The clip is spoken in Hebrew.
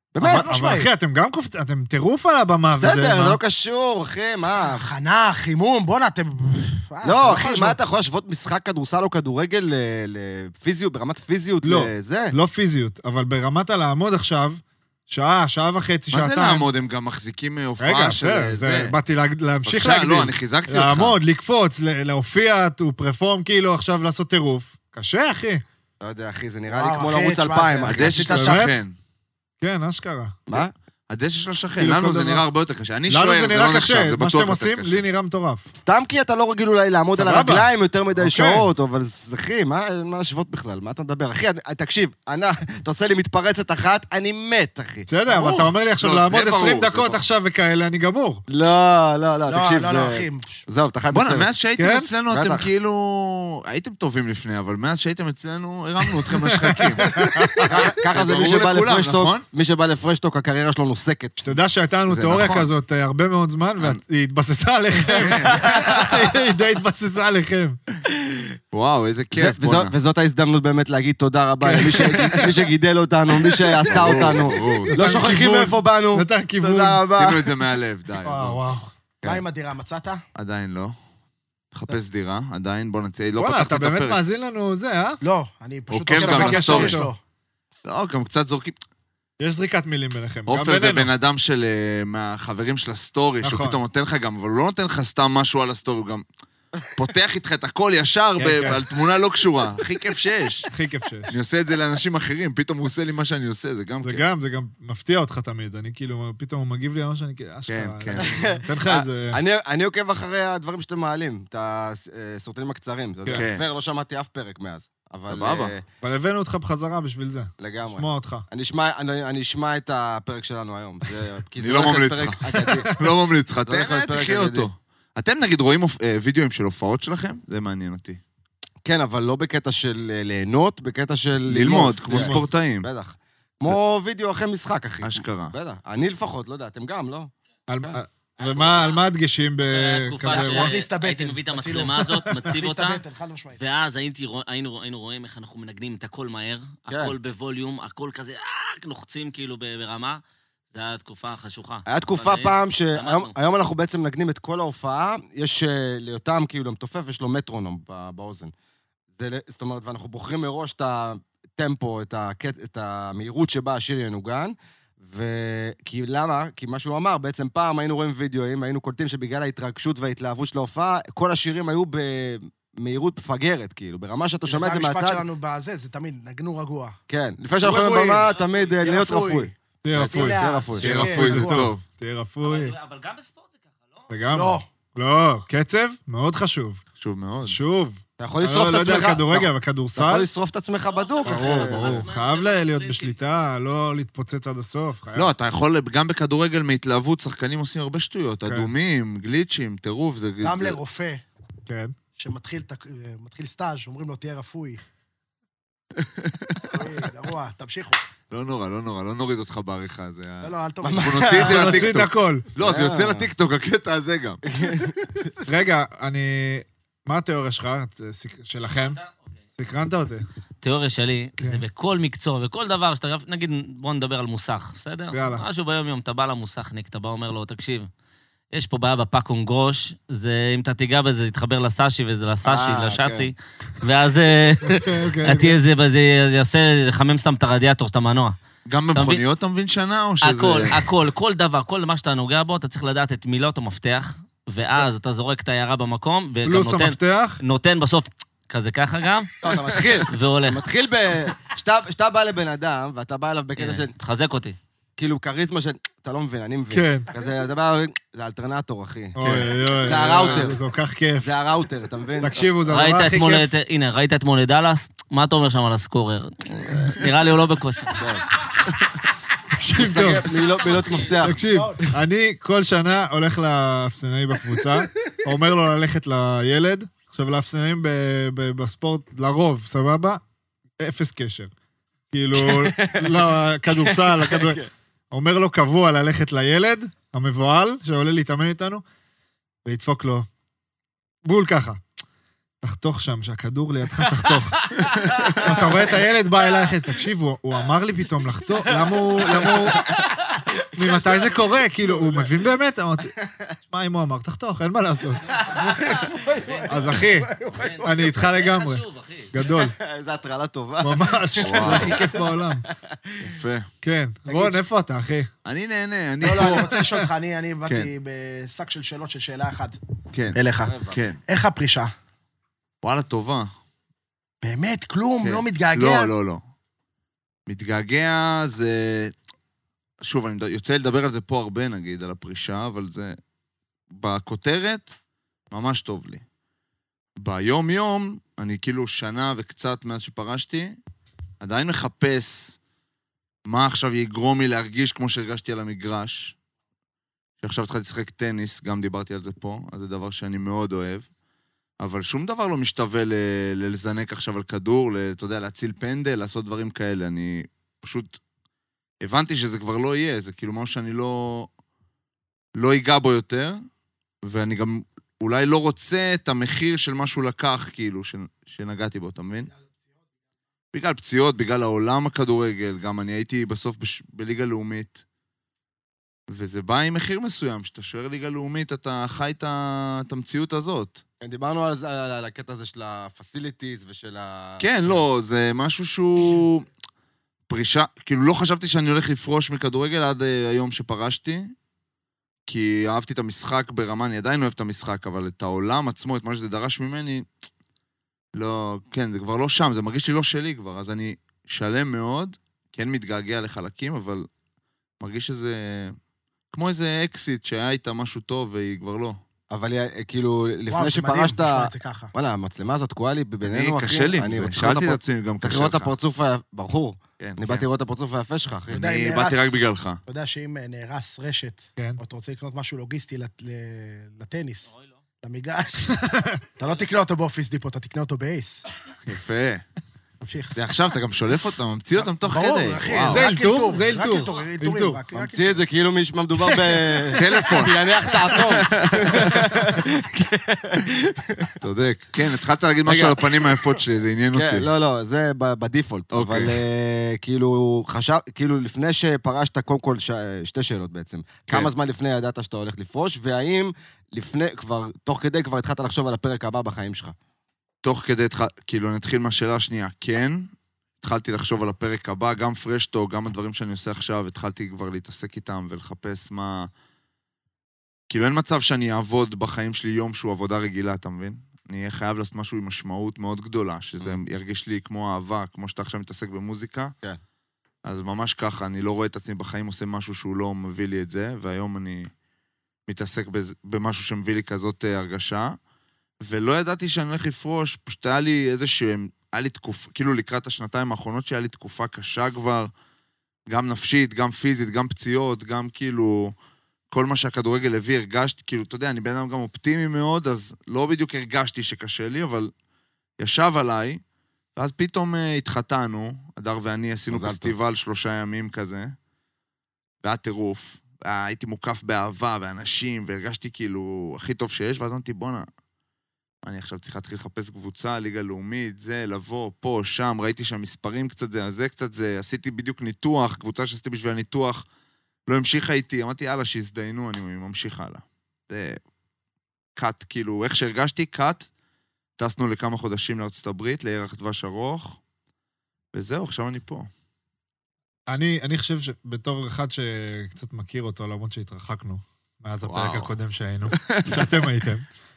אבל- באמת, לא אבל שמעי. אחי, אתם גם קופצים, אתם טירוף על הבמה וזה. בסדר, מה? אה, זה לא קשור, אחי, מה? הכנה, חימום, בואנה, אתם... אה, אתה לא, יכול אחי, לשמוע. מה אתה יכול להשוות משחק כדורסל או כדורגל ל- לפיזיות, ברמת פיזיות? לא. לזה? לא פיזיות, אבל ברמת הלעמוד עכשיו, שעה, שעה וחצי, מה זה שעתיים. לעמוד? הם גם מחזיקים אה, רגע, הופעה של... בסדר, אה, זה- באתי להג- להמשיך בבקשה, להגדיל. לא, אני חיזקתי אותך. לעמוד, לקפוץ, ל- להופיע, to perform, כאילו, עכשיו לעשות טירוף. קשה, אחי. לא יודע, אחי, זה נראה לי וואו, כמו אחי, לרוץ תשמע, אלפיים, זה- אחי. הדשא של באמת? השכן. כן, אשכרה. מה? הדשא של השכן. כאילו, לנו כל זה דבר. נראה הרבה יותר קשה. אני לנו שוער, זה זה לא נראה נחשב, קשה, זה מה בטוח שאתם יותר עושים, לי קשה. נראה מטורף. סתם כי אתה לא רגיל אולי לעמוד על סבבה. הרגליים יותר מדי אוקיי. שעות, אבל ס- אחי, מה אין מה להשוות בכלל? מה אתה מדבר? אחי, אני- תקשיב, אני- אתה עושה לי מתפרצת אחת, אני מת, אחי. בסדר, אבל ברור. אתה אומר לי עכשיו לא, זה לעמוד ברור, 20 זה דקות ברור. עכשיו וכאלה, אני גמור. לא, לא, לא, תקשיב, לא, לא, זה... אחי. זהו, אתה חי בואנה, בסרט. מאז שהייתם כן? אצלנו, אתם בטח. כאילו... הייתם טובים לפני, אבל מאז שהייתם אצלנו, הרמנו אתכם לשחקים. ככה זה מי ברור שבא לכולם, לפרשטוק, נכון? מי שבא לפרשטוק, הקריירה שלו נוסקת. אתה יודע שהייתה לנו זה תיאוריה נכון. כזאת אה, הרבה מאוד זמן, והיא התבססה עליכם. היא די התבססה עליכם. וואו, איזה כיף, זה- וזו- כן, בואנה. וזאת ההזדמנות באמת להגיד תודה רבה למי ש- מי שגידל אותנו, מי שעשה אותנו. ברור. לא שוכחים כיוון. מאיפה באנו. נתן כיוון. תודה רבה. עשינו את זה מהלב, די. וואו, עזוב. וואו. מה עם הדירה, מצאת? עדיין לא. מחפש דירה, עדיין, בוא נצא, לא וואלה, פתחתי אתה את באמת הפרק. מאזין לנו זה, אה? לא, אני פשוט... עוקב עכשיו גם רק לסטורי. יש לו. לא, גם קצת זורקים. יש זריקת מילים ביניכם, גם עופר זה בינינו. בן אדם של... אה, מהחברים של הסטורי, שהוא נכון. פתאום נותן לך גם, אבל הוא לא נותן לך סתם משהו על הסטורי, הוא גם פותח איתך את הכל ישר כן, ב- כן. על תמונה לא קשורה. הכי כיף שיש. הכי כיף שיש. אני עושה את זה לאנשים אחרים, פתאום הוא עושה לי מה שאני עושה, זה גם זה כיף. גם, זה גם מפתיע אותך תמיד. אני כאילו, פתאום הוא מגיב לי על מה שאני כאילו, אשכרה. כן. אה, אני נותן לך איזה... אני- אני עוקב אחרי הדברים שאתם מעלים, את הסרטונים הקצרים. אתה יודע, כן. פר, לא שמעתי אף פרק מאז. אבל... סבבה. אה, אבל הבאנו אותך בחזרה בשביל זה. לגמרי. לשמוע אותך. אני אשמע, אני, אני אשמע את הפרק שלנו היום. זה, כי אני לא הולך להיות ממליץ פרק אגדי. לא ממליץ לך, הולך להיות תן, פרק תחיה אגדי. אותו. אתם נגיד רואים הופ- אה, וידאוים של הופעות שלכם? זה מעניין אותי. כן, אבל לא בקטע של אה, ליהנות, בקטע של... ללמוד, כמו ללמוד. ספורטאים. בטח. כמו וידאו אחרי משחק, אחי. אשכרה. בטח. אני לפחות, לא יודע, אתם גם, לא? על- אה, ומה על מה הדגשים הייתה תקופה אה, בכזה... ש- וואו. מכניס את הבטן, הייתי מביא את תצילו. המצלמה הזאת, מציב תכניס את אותה, הבטן, חד משמעית. ואז הייתי רוא- היינו היינו רואים איך אנחנו מנגנים את הכל מהר, כן. הכל בווליום, הכל כזה, אה, נוחצים כאילו ב- ברמה. זו הייתה תקופה חשוכה. היה תקופה אבל, אה, פעם ש... היום, למדנו. היום אנחנו בעצם מנגנים את כל ההופעה, יש אה, ליותם, כאילו, המתופף, יש לו מטרונום בא- באוזן. זה, ל- זאת אומרת, ואנחנו בוחרים מראש את הטמפו, את, הקט, את המהירות שבה השיר ינוגן, וכי למה? כי מה שהוא אמר, בעצם פעם היינו רואים וידאוים, היינו קולטים שבגלל ההתרגשות וההתלהבות של ההופעה, כל השירים היו במהירות מפגרת, כאילו, ברמה שאתה שומע את זה המשפט מהצד, שלנו בזה, זה תמיד, נגנו רגוע. כן. לפני שאנחנו רפואי. עולים במה, תמיד אה, תהיה להיות רפואי. רפוי. תהיה רפוי. תהיה לאט, רפוי. אה, תהיה אה, כן, רפוי, זה רגוע. טוב. תהיה רפוי. אבל- אבל גם בספורט זה ככה, לא? לגמרי. לא. לא, קצב מאוד חשוב. חשוב מאוד. שוב. אתה יכול לשרוף את לא יודע עצמך. על כדורגל, אתה- אבל אתה יכול כדורסל? לשרוף את עצמך בדוק, אחי. ברור, ברור. עצמם, חייב הם אה, ל- להיות מספיק. בשליטה, לא להתפוצץ עד הסוף. חייב. לא, אתה יכול, גם בכדורגל מהתלהבות, שחקנים עושים הרבה שטויות. כן. אדומים, גליצ'ים, טירוף, זה... גם זה- לרופא כן. שמתחיל תק- אה, מתחיל סטאז', אומרים לו, תהיה רפוי. רפוי, גרוע, תמשיכו. לא נורא, לא נורא, לא נוריד אותך בעריכה, זה... ה- לא, לא, אל תוריד. אנחנו נוציא את זה אנחנו נוציא את אה. לטיקטוק. הכל. לא, זה יוצא לטיקטוק, הקטע הזה גם. רגע, אני... מה התיאוריה שלך? ס- שלכם? אוקיי. סקרנת אותי. התיאוריה שלי, כן. זה בכל מקצוע, בכל דבר שאתה, נגיד, בוא נדבר על מוסך, בסדר? יאללה. משהו ביום-יום, אתה בא למוסכניק, אתה בא, אומר לו, תקשיב, יש פה בעיה בפאקונג גרוש, זה, אם אתה תיגע בזה, זה יתחבר לסאשי וזה לסאשי, אה, לשאסי, ואז אה, אוקיי. תהיה זה, וזה יעשה, יחמם סתם את הרדיאטור, את המנוע. גם מבין? במכוניות אתה מבין שנה, או שזה... הכל, הכל, כל דבר, כל מה שאתה נוגע בו, אתה צריך לדעת את מילות המפתח, ואז אתה זורק את היערה במקום, וגם פלוס נותן, המפתח? נותן בסוף, כזה ככה גם, לא, אתה מתחיל. והולך. אתה מתחיל ב... כשאתה- כשאתה בא לבן אדם, ואתה בא אליו כן. בקטע של... כן, תחזק אותי. כאילו, כריזמה של... אתה לא מבין, אני מבין. כן. כזה, אתה בא... זה האלטרנטור, אחי. כן. אוי, אוי. זה הראוטר. זה כל כך כיף. זה הראוטר, אתה מבין? תקשיבו, זה הדבר ראית הכי אתמול כיף. את... הנה, ראית אתמול את דאלאס? מה אתה אומר שם על הסקורר? נראה לי הוא לא בכושר. תקשיב הוא טוב. מסתכל- מילות- מילות מפתח. תקשיב, אני כל שנה הולך לאפסנאי בקבוצה, אומר לו ללכת לילד. עכשיו, לאפסנאים ב- ב- בספורט, לרוב, סבבה? אפס קשר. כאילו, לא, לכדורסל, לכדורגל. אומר לו קבוע ללכת לילד, המבוהל, שעולה להתאמן איתנו, וידפוק לו בול ככה. תחתוך שם, שהכדור לידך תחתוך. אתה רואה את הילד בא אלייך, תקשיב, הוא- הוא אמר לי פתאום לחתוך, למה הוא... למה הוא... ממתי זה קורה? כאילו, הוא מבין באמת? אמרתי, שמע, אם הוא אמר, תחתוך, אין מה לעשות. אז אחי, כן. אני איתך לגמרי. חשוב, אחי. גדול, איזו הטרלה טובה. ממש, וואו. זה הכי כיף בעולם. יפה. כן, רון, איפה אתה, אחי? אני נהנה, אני לא, לא, אני פה. רוצה לשאול אותך, אני אני באתי כן. בשק של שאלות של שאלה אחת. כן, אליך. כן. איך הפרישה? וואלה, טובה. באמת, כלום, כן. לא מתגעגע? לא, לא, לא. מתגעגע זה... שוב, אני מד- יוצא לדבר על זה פה הרבה, נגיד, על הפרישה, אבל זה... בכותרת, ממש טוב לי. ביום-יום, אני כאילו שנה וקצת מאז שפרשתי, עדיין מחפש מה עכשיו יגרום לי להרגיש כמו שהרגשתי על המגרש. שעכשיו התחלתי לשחק טניס, גם דיברתי על זה פה, אז זה דבר שאני מאוד אוהב. אבל שום דבר לא משתווה ל- ללזנק עכשיו על כדור, ל- אתה יודע, להציל פנדל, לעשות דברים כאלה. אני פשוט הבנתי שזה כבר לא יהיה, זה כאילו משהו שאני לא, לא אגע בו יותר, ואני גם אולי לא רוצה את המחיר של מה שהוא לקח, כאילו, ש- שנגעתי בו, אתה מבין? בגלל פציעות, בגלל העולם הכדורגל, גם אני הייתי בסוף בש... בליגה לאומית. וזה בא עם מחיר מסוים, כשאתה שוער ליגה לאומית, אתה חי את ה- את המציאות הזאת. דיברנו על זה, על על הקטע הזה של ה-facilities ושל ה... כן, לא, זה משהו שהוא... פרישה, כאילו לא חשבתי שאני הולך לפרוש מכדורגל עד אה, היום שפרשתי, כי אהבתי את המשחק ברמה, אני עדיין אוהב את המשחק, אבל את העולם עצמו, את מה שזה דרש ממני, לא, כן, זה כבר לא שם, זה מרגיש לי לא שלי כבר, אז אני שלם מאוד, כן מתגעגע לחלקים, אבל מרגיש שזה... כמו איזה אקזיט שהיה איתה משהו טוב והיא כבר לא. אבל היא- כאילו, וואו, לפני זה מדהים, שפרשת... לשמוע את זה ככה. וואלה, המצלמה הזאת תקועה לי אני, בינינו, כן, אחי. אה, קשה לי עם אני זה, צריך לראות שאלתי את הפר- עצמי גם צריך קשה לראות את לך. הפרצוף ה... ברור. כן, אני כן. באתי לראות את הפרצוף היפה שלך, אחי. יודע, אני אם באתי נהרס- רק בגללך. אתה יודע שאם אה, נהרס רשת, כן. או אתה רוצה לקנות משהו לוגיסטי לט- ל- לטניס, אוי, לא. למגרש, אתה לא תקנה אותו באופיס דיפו, אתה תקנה אותו באייס. יפה. תמשיך. ועכשיו אתה גם שולף אותם, ממציא אותם תוך כדי. ברור, אחי, וואו. זה רק אלתור? אלתור, זה רק אלתור. אלתור, אלתור. אלתורים, רק- רק ממציא את זה כאילו מישהו, מה מדובר ב... טלפון. יניח תעתור. צודק. כן, התחלת להגיד משהו על הפנים היפות שלי, זה עניין אוקיי. כן, אותי. לא, לא, זה ב- בדיפולט. אוקיי. אבל אה, כאילו, חשב... כאילו, לפני שפרשת, קודם כל, ש... שתי שאלות בעצם. כמה זמן לפני ידעת שאתה הולך לפרוש, והאם לפני, כבר, תוך כדי כבר התחלת לחשוב על הפרק הבא בחיים שלך? תוך כדי, התח- כאילו, אני אתחיל מהשאלה השנייה. כן, התחלתי לחשוב על הפרק הבא, גם פרשטו, גם הדברים שאני עושה עכשיו, התחלתי כבר להתעסק איתם ולחפש מה... כאילו, אין מצב שאני אעבוד בחיים שלי יום שהוא עבודה רגילה, אתה מבין? אני אהיה חייב לעשות משהו עם משמעות מאוד גדולה, שזה ירגיש לי כמו אהבה, כמו שאתה עכשיו מתעסק במוזיקה. כן. אז ממש ככה, אני לא רואה את עצמי בחיים עושה משהו שהוא לא מביא לי את זה, והיום אני מתעסק בז- במשהו שמביא לי כזאת אה, הרגשה. ולא ידעתי שאני הולך לפרוש, פשוט היה לי איזה שהם, היה לי תקופה, כאילו לקראת השנתיים האחרונות שהיה לי תקופה קשה כבר, גם נפשית, גם פיזית, גם פציעות, גם כאילו, כל מה שהכדורגל הביא, הרגשתי, כאילו, אתה יודע, אני בן אדם גם אופטימי מאוד, אז לא בדיוק הרגשתי שקשה לי, אבל ישב עליי, ואז פתאום אה, התחתנו, הדר ואני עשינו מזל טוב. פסטיבל שלושה ימים כזה, והיה טירוף. והיה- הייתי מוקף באהבה ואנשים, והרגשתי כאילו הכי טוב שיש, ואז אמרתי, בואנה, אני עכשיו צריך להתחיל לחפש קבוצה, ליגה לאומית, זה, לבוא, פה, שם, ראיתי שהמספרים קצת זה, זה קצת זה, עשיתי בדיוק ניתוח, קבוצה שעשיתי בשביל הניתוח, לא המשיכה איתי, אמרתי, יאללה, שיזדיינו, אני ממשיך הלאה. זה קאט, כאילו, איך שהרגשתי, קאט, טסנו לכמה חודשים לארצות הברית, לירח דבש ארוך, וזהו, עכשיו אני פה. אני, אני חושב שבתור אחד שקצת מכיר אותו, למרות שהתרחקנו מאז וואו. הפרק הקודם שהיינו, שאתם הייתם.